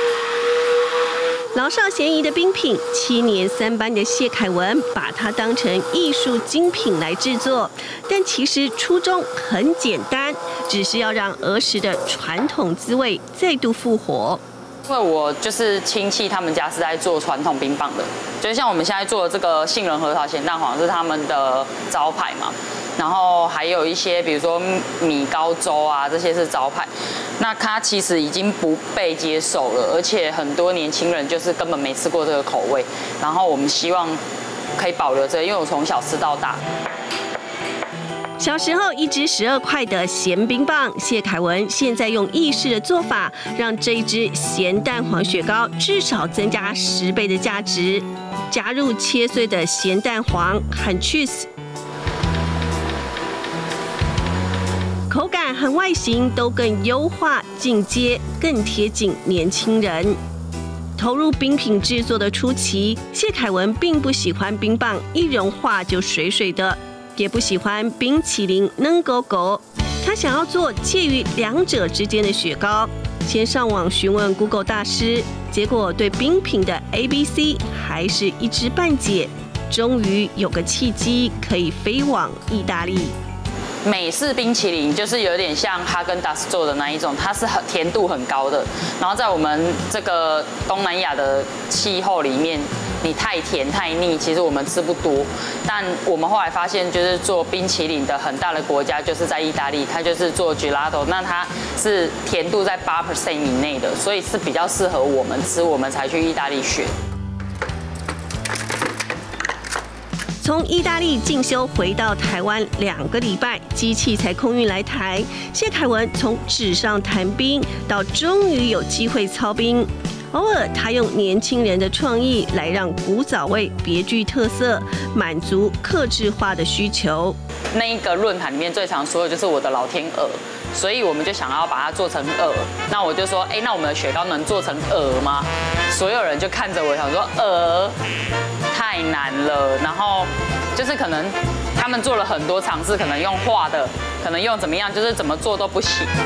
老少咸宜的冰品，七年三班的谢凯文把它当成艺术精品来制作，但其实初衷很简单，只是要让儿时的传统滋味再度复活。因为我就是亲戚，他们家是在做传统冰棒的，就像我们现在做的这个杏仁核桃咸蛋黄是他们的招牌嘛。然后还有一些，比如说米糕粥啊，这些是招牌。那它其实已经不被接受了，而且很多年轻人就是根本没吃过这个口味。然后我们希望可以保留这，因为我从小吃到大。小时候一支十二块的咸冰棒，谢凯文现在用意式的做法，让这一支咸蛋黄雪糕至少增加十倍的价值。加入切碎的咸蛋黄和 cheese。口感和外形都更优化、进阶，更贴近年轻人。投入冰品制作的初期，谢凯文并不喜欢冰棒一融化就水水的，也不喜欢冰淇淋嫩狗狗。他想要做介于两者之间的雪糕。先上网询问 Google 大师，结果对冰品的 A、B、C 还是一知半解。终于有个契机，可以飞往意大利。美式冰淇淋就是有点像哈根达斯做的那一种，它是很甜度很高的。然后在我们这个东南亚的气候里面，你太甜太腻，其实我们吃不多。但我们后来发现，就是做冰淇淋的很大的国家就是在意大利，它就是做 gelato，那它是甜度在八 percent 以内的，所以是比较适合我们吃，我们才去意大利学。从意大利进修回到台湾两个礼拜，机器才空运来台。谢凯文从纸上谈兵，到终于有机会操冰。偶尔他用年轻人的创意来让古早味别具特色，满足克制化的需求。那一个论坛里面最常说的就是我的老天鹅，所以我们就想要把它做成鹅。那我就说，哎，那我们的雪糕能做成鹅吗？所有人就看着我，想说鹅太难了。然后就是可能他们做了很多尝试，可能用画的，可能用怎么样，就是怎么做都不行。